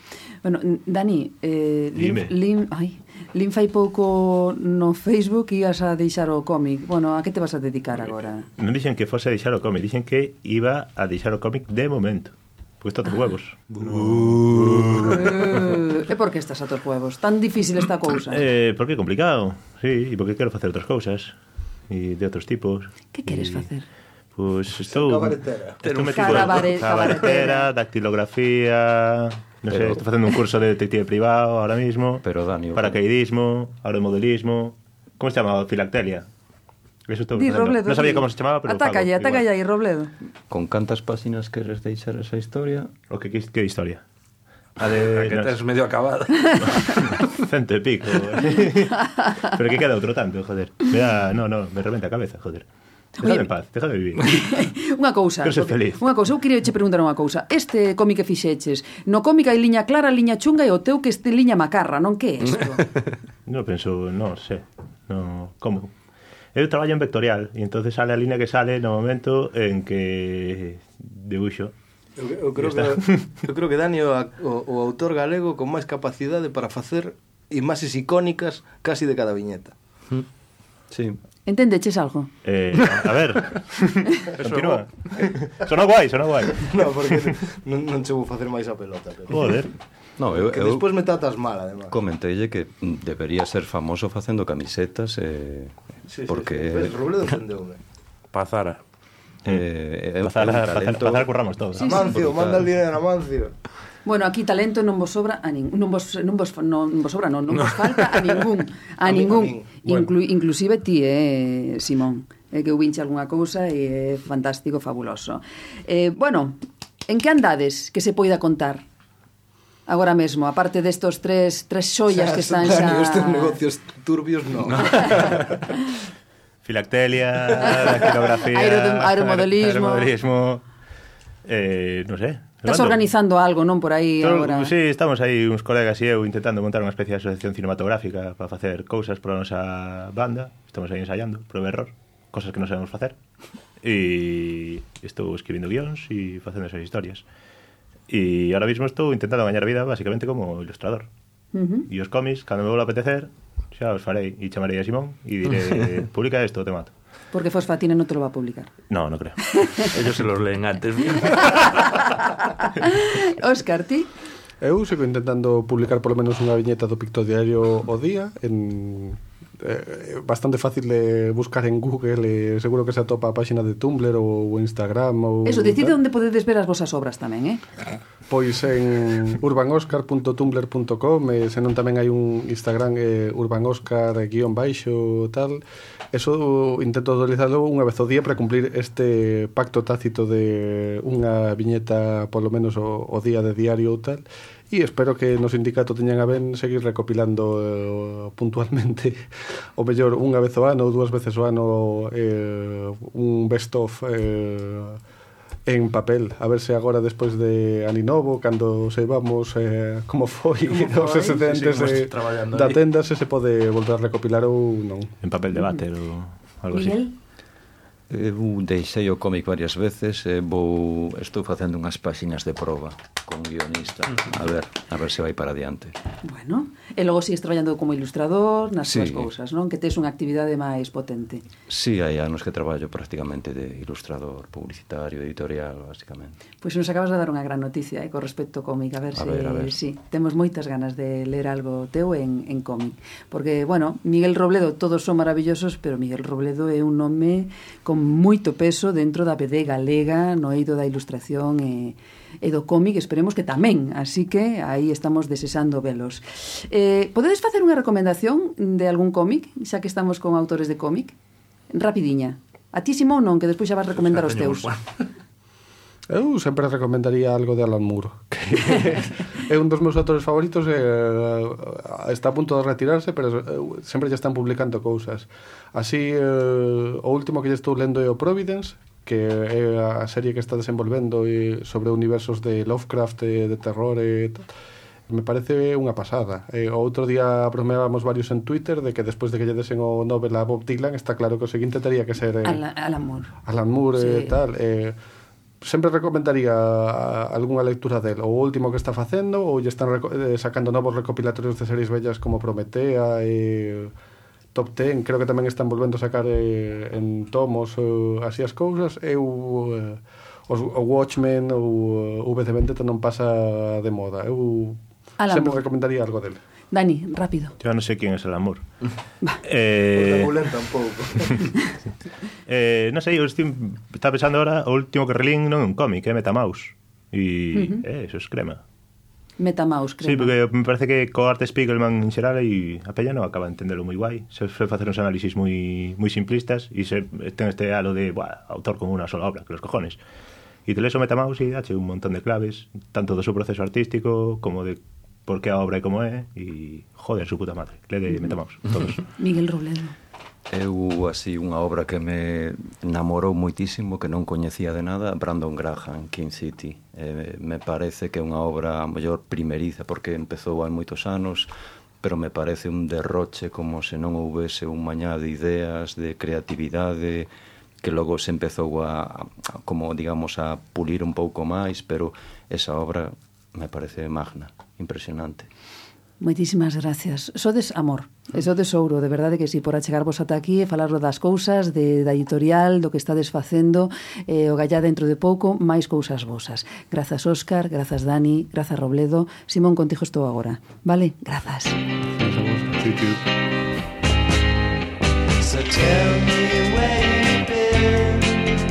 Bueno, Dani, eh, Dime. Lin, lin, ai, lin fai pouco no Facebook ibas a deixar o cómic. Bueno, a que te vas a dedicar eh, agora? Non dixen que fose a deixar o cómic, dixen que iba a deixar o cómic de momento. Porque está todos huevos. Eh, e por que estás a tos huevos? Tan difícil esta cousa. Eh, porque é complicado, sí, e porque quero facer outras cousas e de outros tipos. Que queres facer? Pois estou... cabaretera. Estou metido Carabare- cabaretera, dactilografía... Sei, Pero- estou facendo un curso de detective privado ahora mismo. Pero, Dani, Paracaidismo, aeromodelismo... Como se chama? Filactelia. Resultou, Di Robledo. Non sabía como se chamaba, pero Atácalle, fago, atácalle aí, Robledo. Con cantas páxinas queres deixar esa historia? O que que historia? A de que tes medio acabada. Cento e pico. pero que queda outro tanto, joder. Me da, no, no, me reventa a cabeza, joder. Déjame en paz, déjame vivir. unha cousa. Quero ser feliz. Unha cousa, eu queria che preguntar unha cousa. Este cómic que fixeches, no cómic hai liña clara, liña chunga e o teu que este liña macarra, non que é isto? non penso, non sé. No, como? Eu traballo en vectorial e entonces sale a línea que sale no momento en que debuxo. Eu, eu creo que eu creo que Dani o, o, o autor galego con máis capacidade para facer imaxes icónicas casi de cada viñeta. Hmm. Sí. Entendeches algo? Eh, a ver. Continúa. Sonou guai, sonou guai. No, porque non, non che vou facer máis a pelota. Pero... Joder. No, eu, que despois me tratas mal, además. Comentelle que mm, debería ser famoso facendo camisetas eh, sí, sí, porque... Sí, sí. Pues Robledo defendeume. Pazara. Eh, eh, pazara, talento... pazara curramos todos. Sí, Amancio, sí. manda el dinero, Amancio. Bueno, aquí talento non vos sobra a nin, non vos non vos non vos sobra, non, non vos falta a ningún, a, a ningún, min, bueno. Inclu, inclusive ti, eh, Simón, eh, que eu vinche algunha cousa e é fantástico, fabuloso. Eh, bueno, en que andades que se poida contar? agora mesmo, aparte destos tres tres xollas o sea, que están xa... Dani, estes negocios turbios non. No. Filactelia, dactilografía... Aerodem, aeromodelismo... aeromodelismo eh, non sei... Estás organizando algo, non, por aí Todo, agora? Sí, estamos aí uns colegas e eu intentando montar unha especie de asociación cinematográfica para facer cousas para a nosa banda. Estamos aí ensaiando, prove error, cosas que non sabemos facer. E estou escribindo guións e facendo esas historias. E ahora mismo estou intentando gañar vida basicamente como ilustrador. Uh -huh. E os cómics, cando me vou a apetecer, xa os farei e chamarei a Simón e diré, publica isto, te mato. Porque Fosfatina non te lo va a publicar. No, no creo. Ellos se los leen antes. Óscar, ti? Eu sigo intentando publicar polo menos unha viñeta do Picto Diario o día en eh, bastante fácil de buscar en Google e seguro que se atopa a páxina de Tumblr ou Instagram ou Eso, decide onde podedes ver as vosas obras tamén, eh? Pois en urbanoscar.tumblr.com e senón tamén hai un Instagram eh, urbanoscar guión baixo tal. Eso intento utilizarlo unha vez ao día para cumplir este pacto tácito de unha viñeta polo menos o, o día de diario ou tal e espero que no sindicato teñan a ben seguir recopilando eh, puntualmente o mellor unha vez o ano ou dúas veces o ano eh, un best of eh, en papel, a ver se agora despois de Aninovo, cando se vamos eh, como foi como os excedentes de, da tenda se se pode volver a recopilar ou non. En papel de váter mm. ou algo Miguel? así. Eh, eu deixei o cómic varias veces e vou estou facendo unhas páxinas de proba con guionista, a ver, a ver se vai para adiante. Bueno, e logo sigues traballando como ilustrador nas sí. túas cousas, non? Que tes unha actividade máis potente. Sí, hai anos que traballo prácticamente de ilustrador, publicitario, editorial, basicamente. Pois pues nos acabas de dar unha gran noticia eh, co respecto ao cómic, a ver a se ver, a ver. Sí, temos moitas ganas de ler algo teu en, en cómic, porque, bueno, Miguel Robledo, todos son maravillosos, pero Miguel Robledo é un nome como con moito peso dentro da BD galega no eido da ilustración e, e do cómic, esperemos que tamén, así que aí estamos desesando velos. Eh, podedes facer unha recomendación de algún cómic, xa que estamos con autores de cómic? Rapidiña. A ti, Simón, non, que despois xa vas recomendar os teus. Eu sempre recomendaría algo de Alan Moore, que é un dos meus autores favoritos e eh, está a punto de retirarse, pero eh, sempre lle están publicando cousas. Así, eh, o último que lle estou lendo é o Providence, que é a serie que está desenvolvendo e sobre universos de Lovecraft e de terror e tal me parece unha pasada. Eh, outro día bromeábamos varios en Twitter de que despois de que lle desen o Nobel a Bob Dylan está claro que o seguinte tería que ser eh, Alan, Alan Moore. Alan Moore eh, sí. e tal. Eh, sempre recomendaría algunha lectura del, o último que está facendo ou lle están eh, sacando novos recopilatorios de series bellas como Prometea e Top Ten, creo que tamén están volvendo a sacar eh, en tomos eh, así as cousas, eu eh, os, o Watchmen ou o V de Vendetta non pasa de moda. Eu Alan sempre Moore. recomendaría algo dele. Dani, rápido. Yo no sé quién es el amor. eh... O Ramulén tampouco. eh, non sei, sé, eu estoy, estaba pensando ahora, o último que relín non é un cómic, é Metamaus. E, uh -huh. eh, eso es crema. Metamaus, crema. Sí, porque me parece que co arte Spiegelman en xeral e a Peña non acaba de entendelo moi guai. Se foi facer uns análisis moi, moi simplistas e se ten este halo de buah, autor con unha sola obra, que los cojones. E te lees o Metamaus e dache un montón de claves, tanto do seu proceso artístico como de porque a obra é como é e joder, su puta madre, le de metamos todos. Miguel Robledo. Eu, así, unha obra que me namorou moitísimo, que non coñecía de nada, Brandon Graham, King City. Eh, me parece que é unha obra a mellor primeriza, porque empezou hai moitos anos, pero me parece un derroche como se non houvese un mañá de ideas, de creatividade, que logo se empezou a, a como digamos a pulir un pouco máis, pero esa obra me parece magna impresionante. Moitísimas gracias. Sodes amor, e sodes ouro, de verdade que si, sí, por achegarvos ata aquí e falarlo das cousas, de, da editorial, do que estades facendo, eh, o gallá dentro de pouco, máis cousas vosas. Grazas, Óscar, grazas, Dani, grazas, Robledo. Simón, contigo estou agora. Vale? Grazas. Thank you. So tell me